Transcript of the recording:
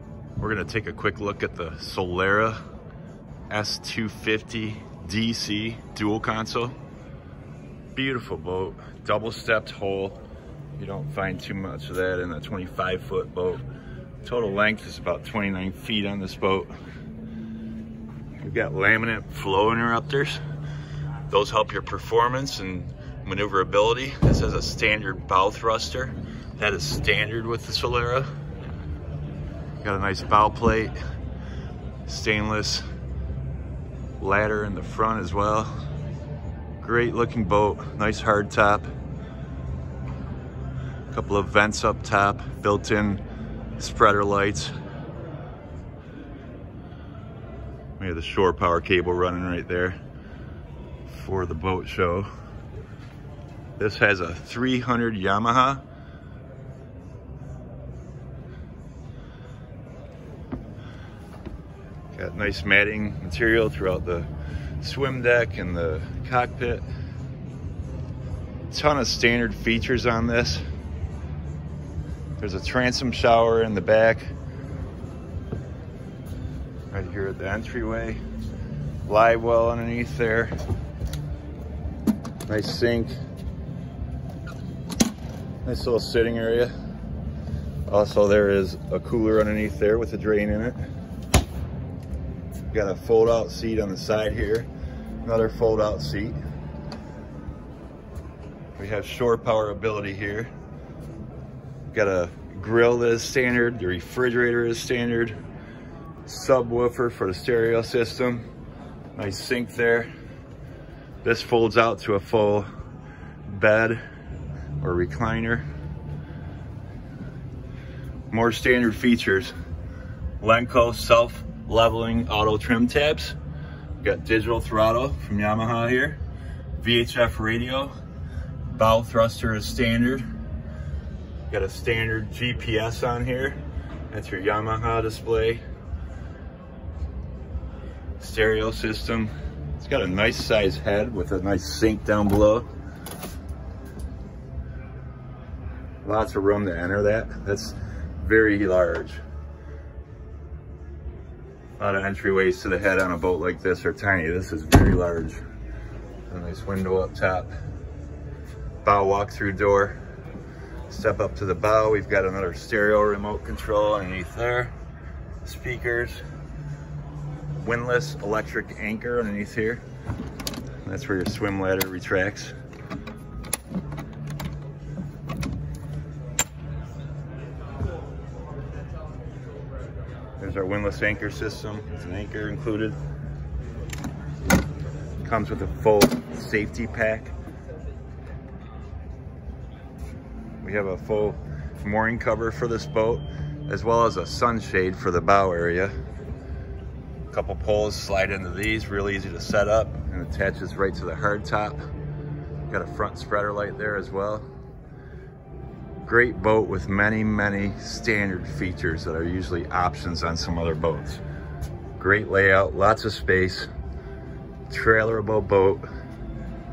We're gonna take a quick look at the Solara S250 DC dual console. Beautiful boat, double stepped hull. You don't find too much of that in a 25 foot boat. Total length is about 29 feet on this boat. We've got laminate flow interrupters. Those help your performance and maneuverability. This has a standard bow thruster. That is standard with the Solara. Got a nice bow plate, stainless ladder in the front as well. Great looking boat, nice hard top. Couple of vents up top, built-in spreader lights. We have the shore power cable running right there for the boat show. This has a 300 Yamaha Got nice matting material throughout the swim deck and the cockpit. Ton of standard features on this. There's a transom shower in the back. Right here at the entryway. Live well underneath there. Nice sink. Nice little sitting area. Also there is a cooler underneath there with a drain in it. Got a fold out seat on the side here. Another fold out seat. We have shore power ability here. Got a grill that is standard. The refrigerator is standard. Subwoofer for the stereo system. Nice sink there. This folds out to a full bed or recliner. More standard features. Lenco self leveling auto trim tabs. got digital throttle from Yamaha here. VHF radio. Bow thruster is standard. Got a standard GPS on here. That's your Yamaha display. Stereo system. It's got a nice size head with a nice sink down below. Lots of room to enter that. That's very large. A lot of entryways to the head on a boat like this are tiny. This is very large. A nice window up top. Bow walk-through door. Step up to the bow. We've got another stereo remote control underneath there. Speakers. Windlass electric anchor underneath here. That's where your swim ladder retracts. There's our windlass anchor system. It's an anchor included. Comes with a full safety pack. We have a full mooring cover for this boat, as well as a sunshade for the bow area. A couple poles slide into these, real easy to set up, and attaches right to the hard top. Got a front spreader light there as well. Great boat with many, many standard features that are usually options on some other boats. Great layout, lots of space, trailerable boat.